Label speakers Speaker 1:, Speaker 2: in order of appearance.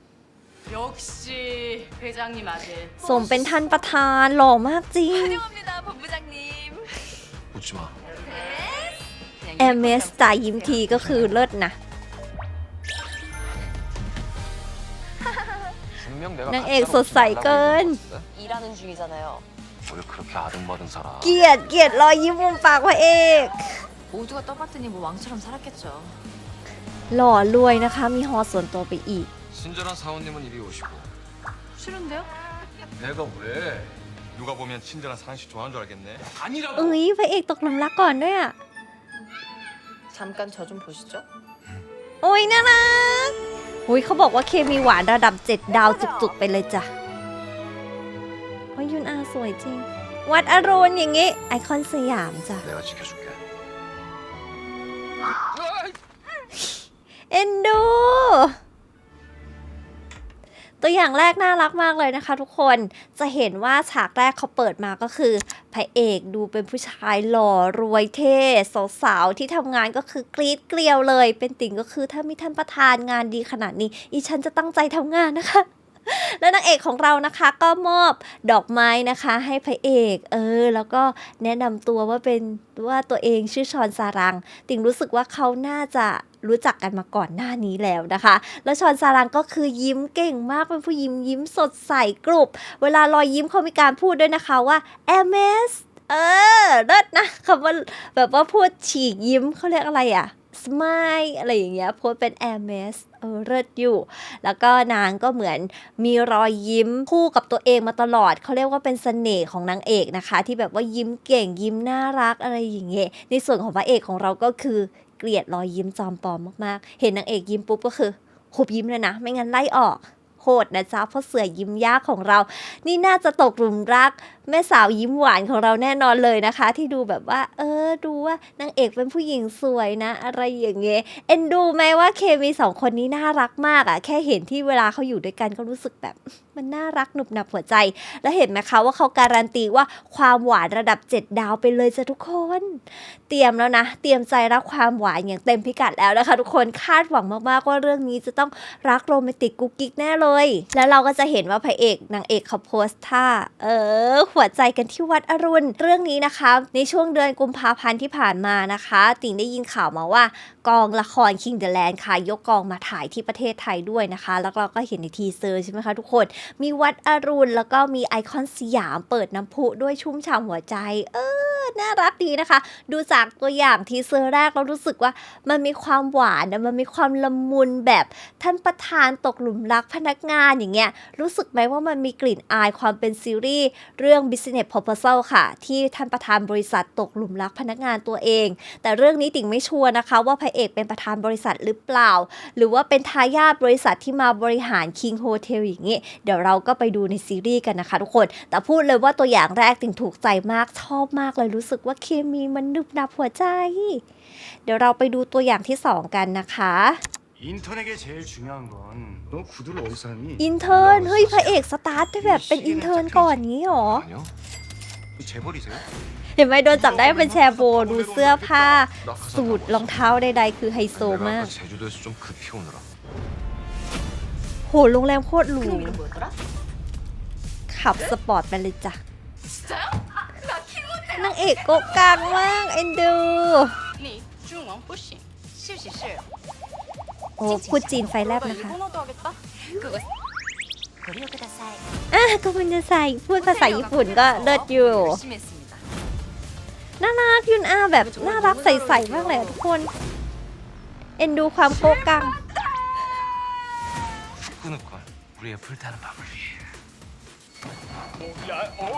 Speaker 1: ส่งเป็นท่านประธานหล่อมากจริง
Speaker 2: 우지마
Speaker 1: แอมเมสจ่ายยิ้มทีก็คือเลิศนะ
Speaker 3: นาง
Speaker 2: เอกสดใสเกิน.
Speaker 1: เกียดเกียดรอยยิ้มมุมปากว่าเอก
Speaker 3: 모두가 똑같으니 뭐 왕처럼 살았겠 죠.
Speaker 1: หล่อรวยนะคะ มีฮอส่วนตัวไปอีก
Speaker 2: 친절한 사원님 은?
Speaker 1: เอ้ยพระเอกตกหลุมรักก่อนด้วยอะ
Speaker 3: 잠깐 저 좀 보시 죠.
Speaker 1: โอ้ยน่ารักโอ้ยเขาบอกว่าเคมีหวานระดับเจ็ดดาวจุกๆไปเลยจ้ะโอ้ยุนอาสวยจริง วัดอรุณอย่างงี้ ไอคอนสยามจ้ะ
Speaker 2: 내가 지켜줄 게.
Speaker 1: เอ็นด ตัวอย่างแรกน่ารักมากเลยนะคะ ทุกคนจะเห็นว่าฉากแรกเขาเปิดมาก็คือพระเอกดูเป็นผู้ชายหล่อรวยเท่สาวๆที่ทำงานก็คือกรี๊ดเกลียวเลย เป็นติ่งก็คือถ้ามีท่านประธานงานดีขนาดนี้ อีฉันจะตั้งใจทำงานนะคะ และนางเอกของเรานะคะก็มอบดอกไม้นะคะให้พระเอก เออ แล้วก็แนะนำตัวว่าเป็นว่าตัวเองชื่อชอนซารัง ติ่งรู้สึกว่าเขาน่าจะรู้จักกันมาก่อนหน้านี้แล้วนะคะ แล้วชอนซารังก็คือยิ้มเก่งมากเป็นผู้ยิ้มยิ้มสดใสกรุบ เวลารอยยิ้มเขามีการพูดด้วยนะคะว่า m s เออเลิศนะคำว่าแบบว่าพูดฉีกยิ้มเขาเรียกอะไรอะ smile อะไรอย่างเงี้ยโพูดเป็น m s เมสเออเลิศอยู่ แล้วก็นางก็เหมือนมีรอยยิ้มคู่กับตัวเองมาตลอด เขาเรียกว่าเป็นเสน่ห์ของนางเอกนะคะ ที่แบบว่ายิ้มเก่งยิ้มน่ารักอะไรอย่างเงี้ยในส่วนของพระเอกของเราก็คือเกลียดรอยยิ้มจอมปลอมมากๆ เห็นนางเอกยิ้มปุ๊บก็คือหุบยิ้มเลยนะ ไม่งั้นไล่ออกโหดนะจ๊ะเพราะเสือยิ้มยากของเรา นี่น่าจะตกหลุมรักแม่สาวยิ้มหวานของเราแน่นอนเลยนะคะ ที่ดูแบบว่า เออ ดูว่านางเอกเป็นผู้หญิงสวยนะ อะไรอย่างเงี้ยเอ็นดูไหมว่าเคมีสองคนนี้น่ารักมากอะ่ะ แค่เห็นที่เวลาเขาอยู่ด้วยกันก็รู้สึกแบบมันน่ารักหนุบหนับหัวใจ แล้วเห็นไหมคะว่าเขาการันตีว่าความหวานระดับ 7 ดาวไปเลยจ้ะทุกคน เตรียมแล้วนะ เตรียมใจรับความหวานอย่างเต็มพิกัดแล้วนะคะ ทุกคนคาดหวังมากๆว่าเรื่องนี้จะต้องรักโรแมนติกกุ๊กกิ๊กแน่เลย แล้วเราก็จะเห็นว่าพระเอกนางเอกเขาโพสท่า เออหัวใจกันที่วัดอรุณ เรื่องนี้นะคะ ในช่วงเดือนกุมภาพันธ์ที่ผ่านมานะคะ ติ่งได้ยินข่าวมาว่ากองละคร King the Land ค่ะ ยกกองมาถ่ายที่ประเทศไทยด้วยนะคะ แล้วเราก็เห็นในทีเซอร์ใช่ไหมคะทุกคน มีวัดอรุณ แล้วก็มีไอคอนสยามเปิดน้ำพุด้วยชุ่มฉ่ำหัวใจ เออ น่ารักดีนะคะ ดูจากตัวอย่างทีเซอร์แรกเรารู้สึกว่ามันมีความหวานนะมันมีความละมุนแบบท่านประธานตกหลุมรักพนักงานอย่างเงี้ย รู้สึกไหมว่ามันมีกลิ่นอายความเป็นซีรีส์เรื่อง Business Proposal ค่ะ ที่ท่านประธานบริษัทตกหลุมรักพนักงานตัวเอง แต่เรื่องนี้ติ่งไม่ชัวร์นะคะว่าพระเอกเป็นประธานบริษัทหรือเปล่า หรือว่าเป็นทายาทบริษัทที่มาบริหาร King Hotel อย่างนี้ เดี๋ยวเราก็ไปดูในซีรีส์กันนะคะทุกคน แต่พูดเลยว่าตัวอย่างแรกถึงถูกใจมากชอบมากเลยรู้สึกว่าเคมีมันนึบนับหัวใจ เดี๋ยวเราไปดูตัวอย่างที่ 2 กันนะคะ
Speaker 4: 인턴에게 제일 중요한 건 너 구두를 어디서 샀 니?
Speaker 1: อินเทอร์เฮ้ยพระเอกสตาร์ทด้วยแบบเป็นอินเทอร์ก่อนงี้เหรอ.
Speaker 4: 그 재벌이세 요?
Speaker 1: เห็นไหมโดนจับได้เป็นแชโบดูเสื้อผ้า สูตรรองเท้าใดๆ คือไฮโซมากโหโรงแรมโคตรหรู?ขับสปอร์ตไปเลยจ้ะ?นางเอกโกกางมากเอ็นดู.โอ้พูดจีนไฟแลบนะคะ. อะก็มันจะใส่พูดภาษาญี่ปุ่นก็เลิศอยู่น่ารักยุนอาแบบน่ารักใสๆมากเลยทุกคน เอ็นดูความโกกัง